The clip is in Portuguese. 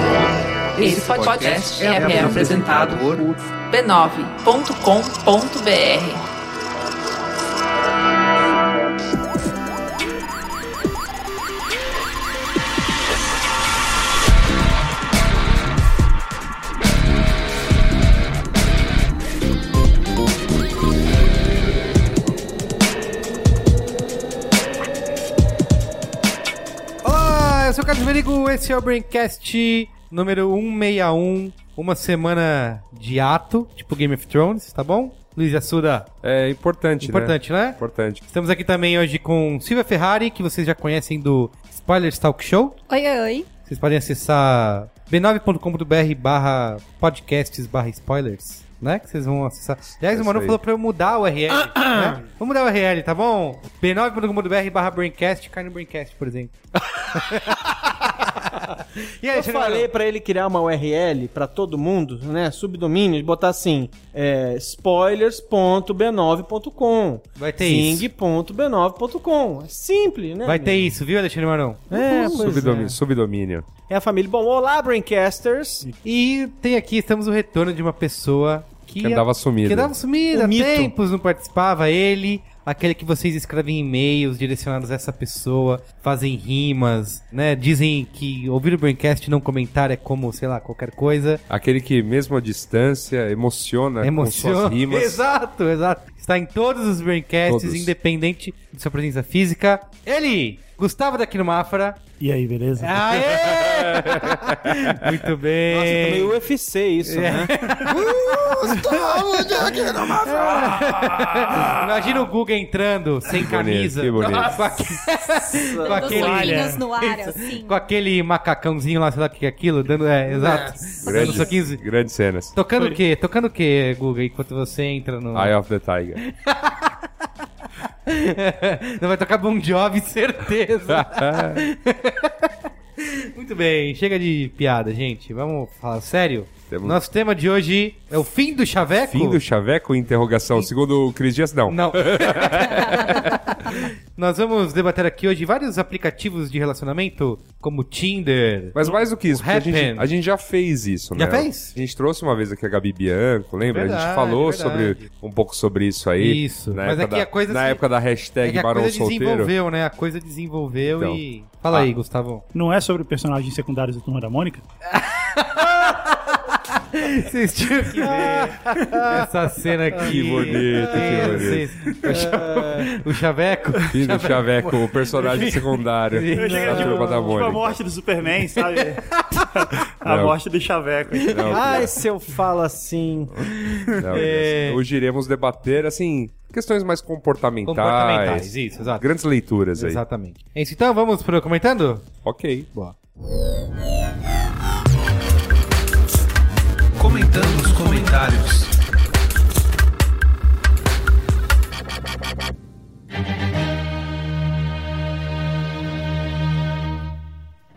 Esse podcast é apresentado por b9.com.br. Olá, eu sou o Carlos Verigo, esse é o Braincast número 161, uma semana de ato, tipo Game of Thrones, tá bom? Luiz Assuda, É importante, importante, né? né? Importante. Estamos aqui também hoje com Silvia Ferrari, que vocês já conhecem do Spoilers Talk Show. Oi, oi, oi. Vocês podem acessar b9.com.br barra podcasts barra spoilers, né? Que vocês vão acessar. Aliás, É o Manu isso aí. falou pra eu mudar o URL, Ah, né? Vamos mudar o URL, tá bom? b9.com.br barra braincast, cai no braincast, por exemplo. e aí, Eu Xanadu? falei pra ele criar uma URL pra todo mundo, né? Subdomínio, botar assim: é, spoilers.b9.com. Vai ter isso. Sing.b9.com. É simples, né? Vai amigo? ter isso, viu, Alexandre Marão? É, pois Subdomínio, é. subdomínio. é a família. Bom, olá, Braincasters. E tem aqui, estamos o retorno de uma pessoa que, Que andava sumida. Que andava sumida, O mito. tempos não participava, ele, aquele que vocês escrevem e-mails direcionados a essa pessoa, fazem rimas, né? Dizem que ouvir o Braincast e não comentar é como, sei lá, qualquer coisa. Aquele que, mesmo à distância, emociona, É, com Emociona. suas rimas. Exato, exato. Está em todos os Braincasts, Todos. independente de sua presença física. Ele, Gustavo daquilo Mafra. E aí, beleza? Aê! Muito bem. Nossa, tá meio UFC isso, É. né? Imagina o Guga entrando sem camisa. que bonito. Com aque- com Dando aquele. soquinhos no ar, Isso. assim. Com aquele macacãozinho lá, sei lá o que é aquilo, dando. É, exato. Dando Grandes, soquinhos. grandes cenas. Tocando o quê? Tocando o quê, Guga, enquanto você entra no. Eye of the Tiger. Não vai tocar Bon Jovi, certeza. Muito bem, chega de piada, gente. Vamos falar sério? Temos- Nosso tema de hoje é o fim do chaveco? Fim do chaveco? Interrogação. Segundo o Cris Dias, não. Não. Nós vamos debater aqui hoje vários aplicativos de relacionamento, como Tinder. Mas mais do que isso, porque a gente, Happen. a gente já fez isso, Já né? fez? A gente trouxe uma vez aqui a Gabi Bianco, lembra? a Verdade, gente falou verdade. sobre um pouco sobre isso aí. Isso. Na Mas época aqui da, a coisa Na se- época da É hashtag que a Barão coisa Solteiro. desenvolveu, né? A coisa desenvolveu Então. e. Fala Ah. aí, Gustavão. Não é sobre personagens secundários do Turma da Mônica? Vocês tinham que ver essa cena aqui. Que bonito, que bonito. bonito. O, cha- o chaveco. Fim do chaveco, o personagem secundário Eu cheguei, da turma da tipo a Mônica. morte do Superman, sabe? a Não. morte do Chaveco. É Não, Ah, Ai, se eu falo assim. Não, é. beleza. Hoje iremos debater, assim, questões mais comportamentais. Comportamentais, isso, exato. Grandes leituras aí. Exatamente. É isso, então vamos pro comentando? Ok. Boa. Comentando os comentários.